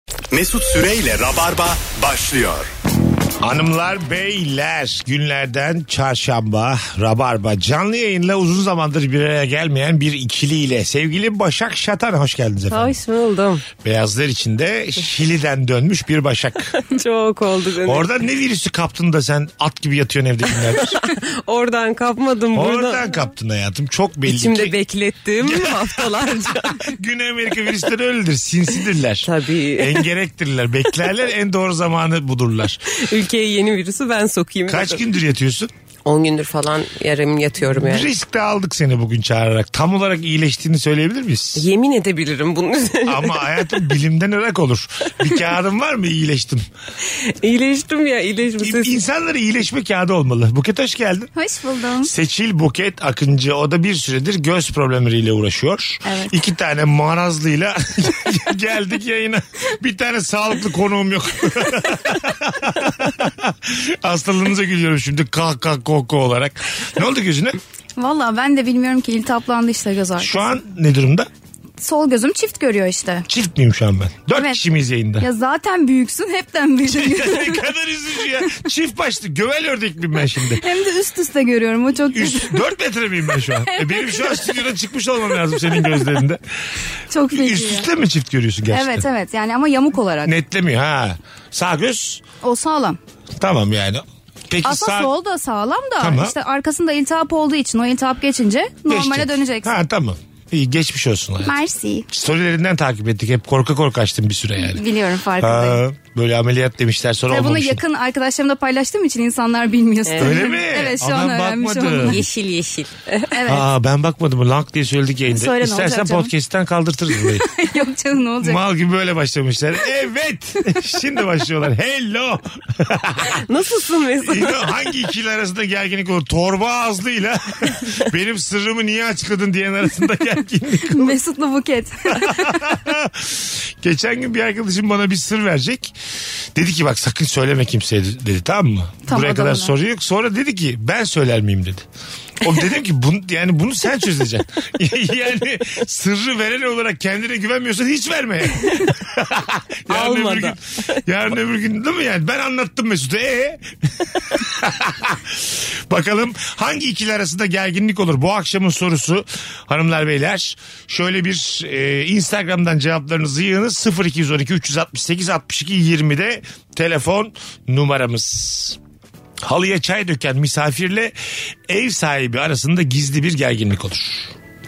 Mesut Süreyle Rabarba başlıyor. Hanımlar, beyler günlerden çarşamba Rabarba canlı yayınla uzun zamandır bir araya gelmeyen bir ikiliyle sevgili Başak Şatan hoş geldiniz efendim. Hoş buldum. Beyazlar içinde Şili'den dönmüş bir Başak. Çok oldu benim. Orada ne virüsü kaptın da sen at gibi yatıyorsun evde günlerdir. Oradan kapmadım buradan. Oradan kaptın hayatım çok belli İçimde ki. beklettim haftalarca. Güney Amerika virüsleri öyledir sinsidirler. Tabii. Engerektirler beklerler en doğru zamanı budurlar. Ülkeye yeni virüsü ben sokayım. Kaç gündür yatıyorsun? 10 gündür falan yarım yatıyorum yani. Risk de aldık seni bugün çağırarak. Tam olarak iyileştiğini söyleyebilir miyiz? Yemin edebilirim bunun üzerine. Ama hayatım bilimden ırak olur. Bir kağıdın var mı iyileştim. iyileştim ya iyileştim. İ- Siz- İnsanlara iyileşme kağıdı olmalı. Buket hoş geldin. Hoş buldum. Seçil Buket Akıncı o da bir süredir göz problemleriyle uğraşıyor. Evet. İki tane marazlıyla geldik yayına. Bir tane sağlıklı konuğum yok. Hastalığınıza gülüyorum şimdi kah kah koku olarak. Ne oldu gözüne? Valla ben de bilmiyorum ki iltihaplandı işte göz arkası. Şu an ne durumda? Sol gözüm çift görüyor işte. Çift miyim şu an ben? Dört Evet. kişi miyiz yayında? Ya zaten büyüksün hepten büyüdün. ne kadar üzücü ya. Çift başlı gövel ördek miyim ben şimdi? Hem de üst üste görüyorum o çok Üst, 4 metre miyim ben şu an? E benim şu an stüdyoda çıkmış olmam lazım senin gözlerinde. çok feci. Üst ya. üste mi çift görüyorsun gerçekten? Evet evet yani ama yamuk olarak. Netlemiyor ha. Sağ göz O sağlam. tamam yani. Peki Aslında sağ... sol da sağlam da Tamam. işte arkasında iltihap olduğu için o iltihap geçince normale Geçecek. döneceksin. Ha tamam. İyi geçmiş olsun hayatım. Mersi. Storylerinden takip ettik. Hep korka korka açtım bir süre yani. Biliyorum farkındayım. Ha, böyle ameliyat demişler sonra Tabii bunu olmamış. yakın arkadaşlarımla paylaştığım için insanlar bilmiyor. Öyle mi? evet şu Anam an öğrenmiş bakmadı. oldum. Yeşil yeşil. Evet. Aa, ben bakmadım. Lank diye söyledik yayında. Söyle ne İstersen olacak canım? podcast'ten kaldırtırız burayı. Yok canım ne olacak? Mal gibi böyle başlamışlar. Evet. Şimdi başlıyorlar. Hello. Nasılsın Mesut? İnan hangi ikili arasında gerginlik olur? Torba ağızlıyla benim sırrımı niye açıkladın diyen arasında gerginlik. Mesutlu buket. Geçen gün bir arkadaşım bana bir sır verecek. Dedi ki bak sakın söyleme kimseye dedi tamam mı? Tamam, Buraya kadar adamına. soru yok. Sonra dedi ki ben söyler miyim dedi. O dedim ki bunu, yani bunu sen çözeceksin. yani sırrı veren olarak kendine güvenmiyorsan hiç verme. yani. yarın öbür gün, Almadan. yarın öbür gün değil mi yani? Ben anlattım Mesut'u. Ee? Bakalım hangi ikili arasında gerginlik olur? Bu akşamın sorusu hanımlar beyler. Şöyle bir e, Instagram'dan cevaplarınızı yığınız. 0212 368 62 20'de telefon numaramız. Halıya çay döken misafirle ev sahibi arasında gizli bir gerginlik olur.